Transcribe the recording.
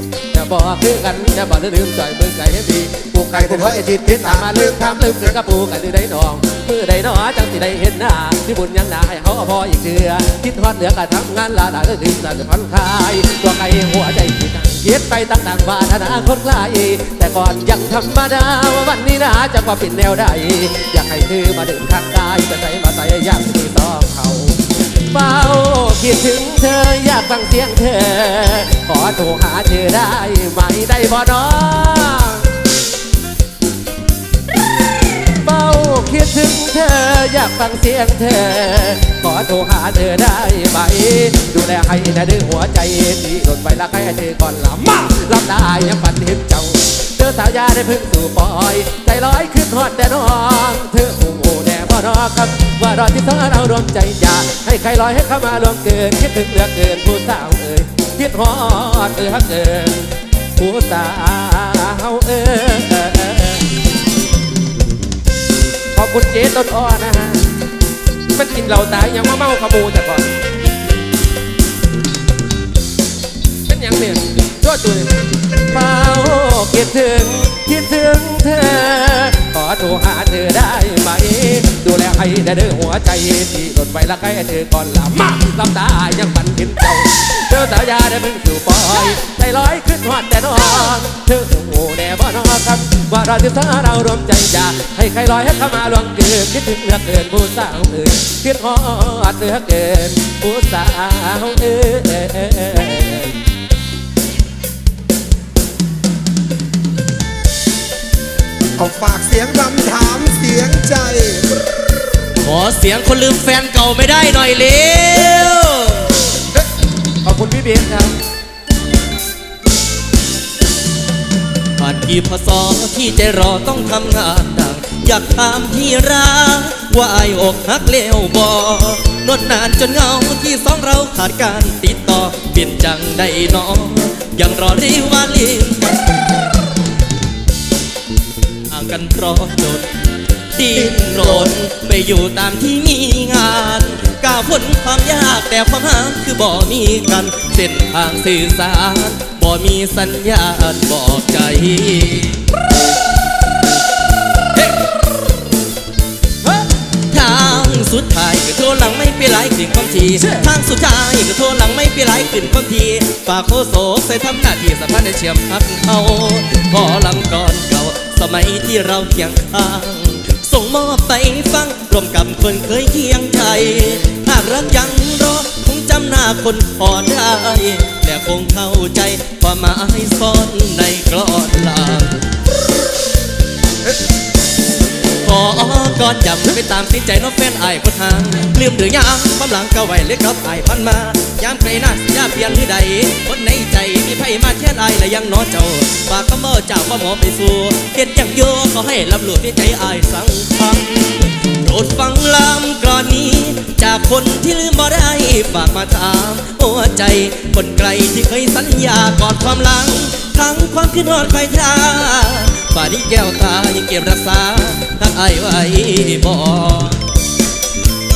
จะบอกคือกันจะบอกลืมใจเบิ่งไก่ให้ดีปูไก่ผมไว้ทิศทิศตามมาลืมทำลืมถึงกับปูไก่ที่ได้ดองมือใดน้อจังที่ได้เห็นหน้าที่บุญยังหนาให้เขาพออีกเดือคิดฮอดเหลือกะทำงานลาลาถึงจะผ่อนคลายตัวไก่หัวใจคิดตั้งคิดไปต่างๆว่าธนาคนคลแต่ก่อนยังธรรมดาว่าวันนี้นะจะว่าเป็นแนวใดอยากให้เธอมาดึงข้างกายจะใส่มาใส่อยากที่ต้องเขา เฝ้าคิดถึงเธออยากฟังเสียงเธอ ขอโทรหาเธอได้ไหมได้บ่น้องเฝ้าคิดถึงเธออยากฟังเสียงเธอ ขอโทรหาเธอได้ไหม ดูแลให้นะดึงหัวใจที่หล่นไปรักให้เธอก่อนลำมาลำได้ยังฝันเห็นเจ้า เธอสาวยาได้พึ่งสู่ปอย ใจลอยขึ้นทอดแต่น้อง เธอโอ้ รอครับ ว่ารอที่สองเรารวมใจอยากให้ใครลอยให้เข้ามาลวมเกินคิดถึงเหลือเกินผู้สาวเอ่ยคิดฮอดเหลือเกินผู้สาวเอ่ยขอบคุณเจ๊ต้นอ้อนะฮะมันกินเหล่าตายยังมาเมาขโมยแต่ก่อน ย่างเนี่ยตัวตัวเนี่ยเฝ้าคิดถึงคิดถึงเธอ ขอโทรหาเธอได้ไหม ดูแลให้ได้เด้อหัวใจที่หล่นไปละใกล้เธอก่อนละมาลำตายังฝันเห็นเจ้าเธอสายาได้เพิ่งสู่ปล่อยใจลอยขึ้นหอดแต่นอนเธอโอ้โหแน่บ่นอครับ ว่าเราจะสาเรารวมใจจะให้ใครลอยให้เข้ามาลวงเกินคิดถึงเหลือเกินผู้สาวเอ่ยคิดฮอดเหลือเกินผู้สาวเอ่ย เอาฝากเสียงรำถามเสียงใจ ขอเสียงคนลืมแฟนเก่าไม่ได้หน่อยเร็วขอบคุณพี่เบนครับผ่านกี่พศที่ใจรอต้องทำงานดังอยากถามที่รักว่าไอายอกหักเลวบ่นวดนานจนเหงาที่สองเราขาดการติดต่อ เปลี่ยนจังได้นอยังรอรีวาลีห่าง กันเพราะจดดิ้นรนไปอยู่ตามที่มีงานก้าวพ้นความยากแต่ความหาคือบ่มีกันเส้นทางสื่อสารบ่มีสัญญาณบอกใจ สุดท้ายก็โทรหลังไม่ไปไลค์ขึ้นความทีทางสุดท้ายก็โทรหลังไม่ไปไลค์ขึ้นความทีฝากโคโซใส่ทำหน้าที่สำคัญในเชื่อมพักเอาพอลำก่อนเก่า สมัยที่เราเคียงข้างส่งมอบไปฟังรวมกับคนเคยเคียงใจหากรักยังรอคงจำหน้าคนพอได้และคงเข้าใจความหมายซ่อนในกลอนลางข อก่อนย้ำไปตามสินใจน้องแฟนไอ้ายคนทางลืมหรือยังความหลังก็ไหวเล็กกับไอ้พันมายามใครหน้าสัญญาเปลี่ยนหรือใดคนในใจมีไพ่มาแค่ไอ้และยังน้อเจ้าฝากก็เมื่อจากว่าหมอไปสู่เห็นอย่างโยขอให้รับรู้ที่ใจไอ้สังฟังโปรดฟังลำกรอนนี้ จากคนที่ลืมบ่ได้ฝากมาถามหัวใจคนไกลที่เคยสัญญาก่อนความหลัง ทั้งความคิดนอนคอยท่าป่านี้แก้วตายังเก็บรักษาทั้งไอ้ายไว้บ่